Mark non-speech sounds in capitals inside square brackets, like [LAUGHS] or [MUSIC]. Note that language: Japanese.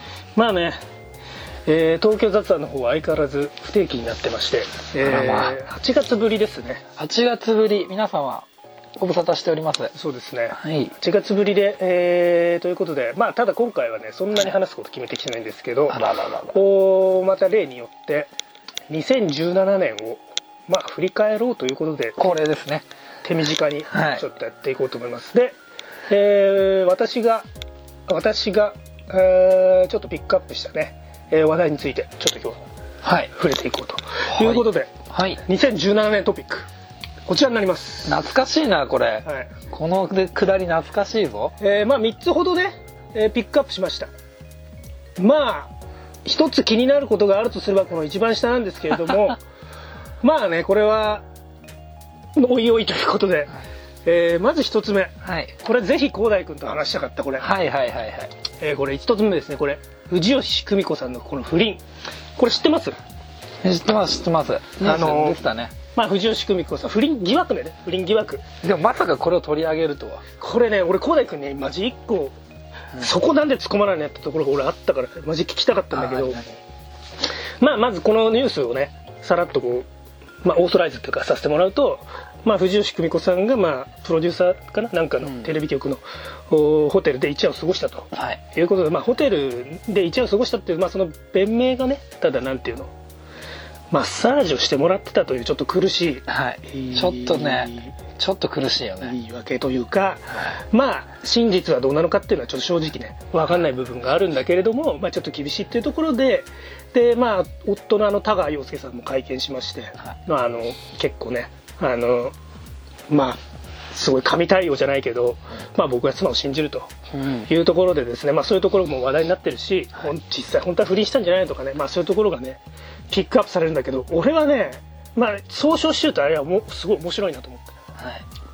まあね、えー東京雑談の方は相変わらず不定期になってまして、えーあらまあ8月ぶりですね8月ぶり、皆様、ご無沙汰しております。そうですねはい。 8月ぶりで、えーということでまあただ今回はねそんなに話すこと決めてきてないんですけどあらららら。こうまた例によって2017年をまあ振り返ろうということで恒例ですね。手短にはいちょっとやっていこうと思います、で、えー私が私が、えーちょっとピックアップしたね、えー話題についてちょっと今日ははい。触れていこうといいうことで、はい。 2017年トピックこちらになります、懐かしいな、これ。はいこので下り懐かしいぞ。えーまあ3つほどね、えーピックアップしましたまあ一つ気になることがあるとすればこの一番下なんですけれど [LAUGHS] もまあねこれはおいおいということで、えーまず一つ目はい。これぜひ広大君と話したかったこれ、はいはいはいはい。えーこれ一つ目ですねこれ藤吉久美子さんのこの不倫これ知ってます知ってます、知ってます。あのーでしたね。まあ藤吉久美子さん不倫疑惑だよね不倫疑惑でもまさかこれを取り上げるとは。これね俺広大君ねマジ一個、そこなんで突っ込まないのやったところが俺あったからマジ聞きたかったんだけどまあまずこのニュースをねさらっとこう、まあ、オーソライズというかさせてもらうと、まあ、藤吉久美子さんが、まあ、プロデューサーかななんかのうんテレビ局の、おホテルで一夜を過ごしたとはい。いうことで、まあ、ホテルで一夜を過ごしたっていう、まあ、その弁明がねただなんていうのマッサージをしてもらってたというちょっと苦しいはい。ちょっとね、ちょっと苦しいよね。言い訳というか、まあ真実はどうなのかっていうのはちょっと正直ね分かんない部分があるんだけれども、まあ、ちょっと厳しいっていうところでで、まあ、夫のあの田川陽介さんも会見しまして、はいまあ、あの結構ねあのまあすごい神対応じゃないけど、まあ、僕は妻を信じるとうん。いうところでですね、まあ、そういうところも話題になってるし、ほん実際本当は不倫したんじゃないのとかね、まあ、そういうところがねピックアップされるんだけど俺はね、まあ、総称してるとあれはもうすごい面白いなと思って。はい。